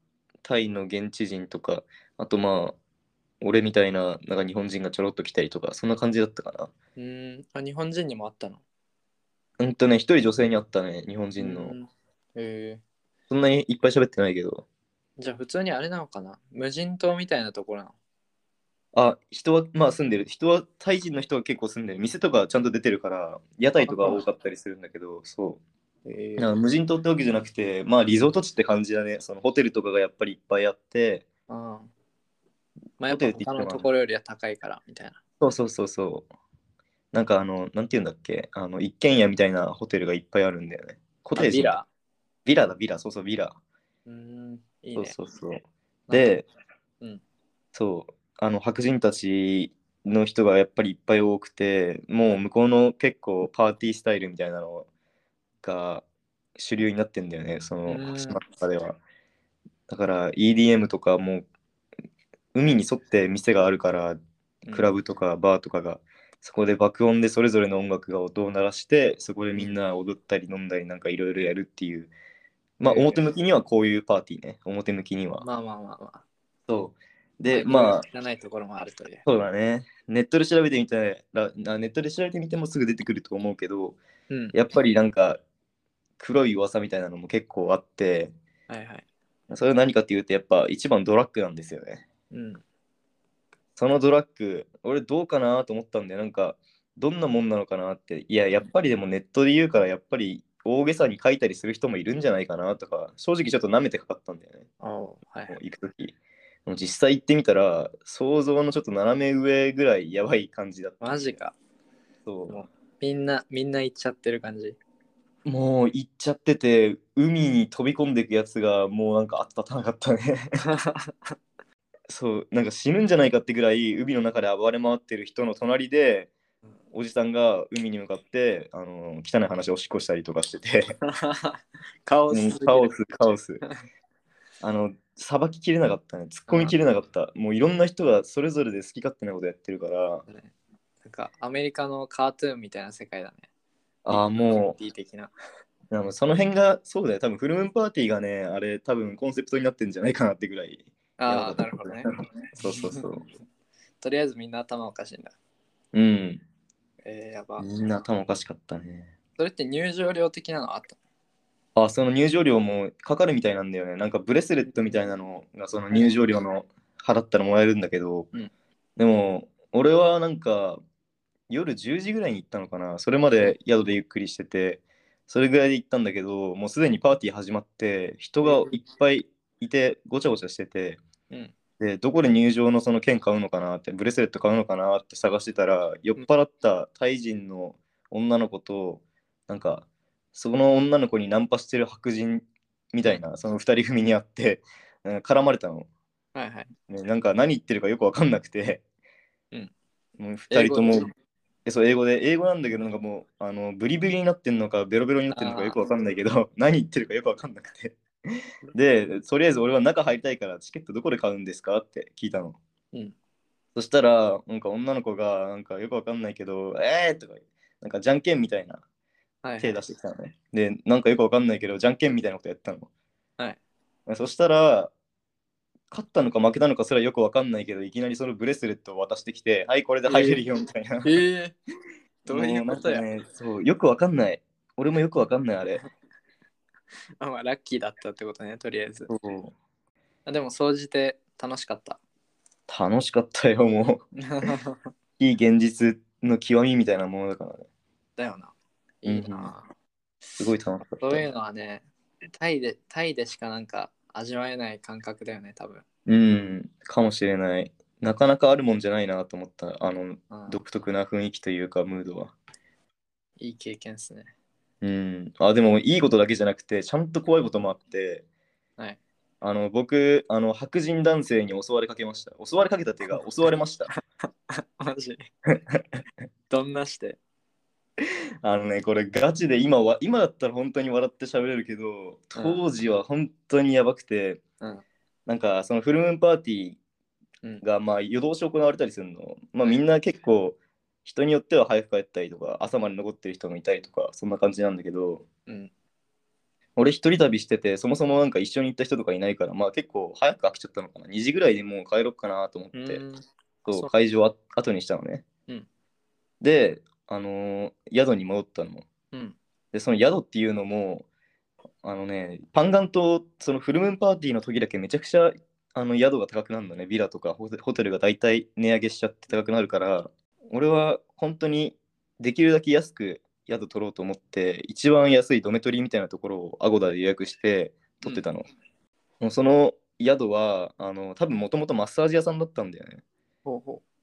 タイの現地人とかあとまあ俺みたいななんか日本人がちょろっと来たりとかそんな感じだったかなー。うーん。あ、日本人にもあったのうんとね一人女性に会ったね日本人うのんえそんなにいっぱい喋ってないけどー、じゃあ、普通にあれなのかな無人島みたいなところなのあ人はまあ住んでる人はタイ人の人は結構住んでる店とかちゃんと出てるから屋台とか多かったりするんだけどそえうなんか無人島ってわけじゃなくてまあリゾート地って感じだねそのホテルとかがやっぱりいっぱいあってあまあ、やっホテぱルって言って他ものところよりは高いから、みたいな。そうそうそうそう。なんかあの、なんて言うんだっけ、あの一軒家みたいなホテルがいっぱいあるんだよね。コテーあジみビたいな。ラ。ビラだ、ビラ、そうそう、ビラ。うーん。いいね。そうそうそう。で、うんそう、あの白人たちの人がやっぱりいっぱい多くて、もう向こうの結構パーティースタイルみたいなのが主流になってんだよね、そうんの島の中では。だから EDM とかもう海に沿って店があるからうんクラブとかバーとかが、そこで爆音でそれぞれの音楽が音を鳴らして、そこでみんな踊ったり飲んだりなんかいろいろやるっていう、まあええ表向きにはこういうパーティーね、表向きには。まあまあまあまあ。そう。で、まあ、知らないところもあるという。そうだね。ネットで調べてみたら、なネットで調べてみてもすぐ出てくると思うけど、うん。やっぱりなんか黒い噂みたいなのも結構あって、はいはい。それは何かっていうと、やっぱ一番ドラッグなんですよね。うん。そのドラッグ、俺どうかなと思ったんで、なんか、どんなもんなのかなって、いや、やっぱりでもネットで言うから、やっぱり大げさに書いたりする人もいるんじゃないかなとか、正直ちょっと舐めてかかったんだよね、おーはいはい。行くとき。でも実際行ってみたら、想像のちょっと斜め上ぐらいやばい感じだった。マジか。そみんな、みんな行っちゃってる感じ。う。もう行っちゃってて、海に飛び込んでいくやつが、もうなんか後立たなかった ね。そうなんか死ぬんじゃないかってぐらい海の中で暴れ回ってる人の隣でおじさんが海に向かってあの汚い話をおしっこしたりとかしててカオうんス。 カオスカオス あのさばききれなかったね突っ込みきれなかったもういろんな人がそれぞれで好き勝手なことやってるからなんかアメリカのカートゥーンみたいな世界だね。ああもう。的な。うでもその辺がそうだよ多分フルムーンパーティーがねあれ多分コンセプトになってんじゃないかなってぐらいああ、なるほどね。 そうそうそうとりあえずみんな頭おかしいんだ。うんえー、やば。みんな頭おかしかったねそれって入場料的なのあったあ、その入場料もかかるみたいなんだよね。なんかブレスレットみたいなのがその入場料の払ったらもらえるんだけど、うんでも俺はなんか夜10時ぐらいに行ったのかな。それまで宿でゆっくりしてて、それぐらいで行ったんだけど、もうすでにパーティー始まって、人がいっぱいいてごちゃごちゃしてて、うんで、どこで入場のその券買うのかなって、ブレスレット買うのかなって探してたら、酔っ払ったタイ人の女の子と、なんか、その女の子にナンパしてる白人みたいな、その二人組に会って、うん絡まれたの。はいはい。ね、なんか何言ってるかよくわかんなくて、うんもう二人と英も語で、えそう英語で、英語なんだけど、なんかもう、あのブリブリになってんのか、ベロベロになってんのあかーよくわかんないけど、 何言ってるかよくわかんなくて。で、とりあえず俺は中入りたいから、チケットどこで買うんですかって聞いたの。うんそしたら、なんか女の子が、なんかよくわかんないけど、えーとか、なんかじゃんけんみたいなはいはい手出してきたのね。で、なんかよくわかんないけど、じゃんけんみたいなことやったの。はい。そしたら、勝ったのか負けたのかすらよくわかんないけど、いきなりそのブレスレットを渡してきて、はい、これで入れるよみたいな。ええ どういうもことや、なんかねそう、よくわかんない。俺もよくわかんない、あれ。あまあ、ラッキーだったってことね、とりあえず。そうあでも、総じて楽しかった。 楽しかったよ、もう。いい現実の極みみたいなものだからね。だよな。いいな、すごい楽しかった。そういうのはね、タイで、タイでしかなんか味わえない感覚だよね、多分。うん、かもしれない。なかなかあるもんじゃないなと思った、あの、うん独特な雰囲気というか、ムードは。いい経験ですね。うん、あでもいいことだけじゃなくてちゃんと怖いこともあって、はい、あの僕あの白人男性に襲われかけました襲われかけたっていうか襲われましたマ ジどんなしてあのねこれガチで今は今だったら本当に笑って喋れるけど当時は本当にやばくて、うんなんかそのフルムーンパーティーがまあ夜通し行われたりするの、まあ、みんな結構人によっては早く帰ったりとか朝まで残ってる人もいたりとかそんな感じなんだけど、うん。俺一人旅してて、そもそもなんか一緒に行った人とかいないから、まあ結構早く飽きちゃったのかな。2時ぐらいでもう帰ろうかなと思っうて、ん。そそうう会場あ後にしたのね。うんで、あのー宿に戻ったの。うん。で、その宿っていうのも、あのね、パンガン島、そのフルムーンパーティーの時だけめちゃくちゃあの宿が高くなるのね。ビラとかホテホテルが大体値上げしちゃって高くなるから、俺は本当にできるだけ安く宿取ろうと思って、一番安いドメトリーみたいなところをアゴダで予約して取ってたの。もうその宿は、あの多分もともとマッサージ屋さんだったんだよね。ほうほ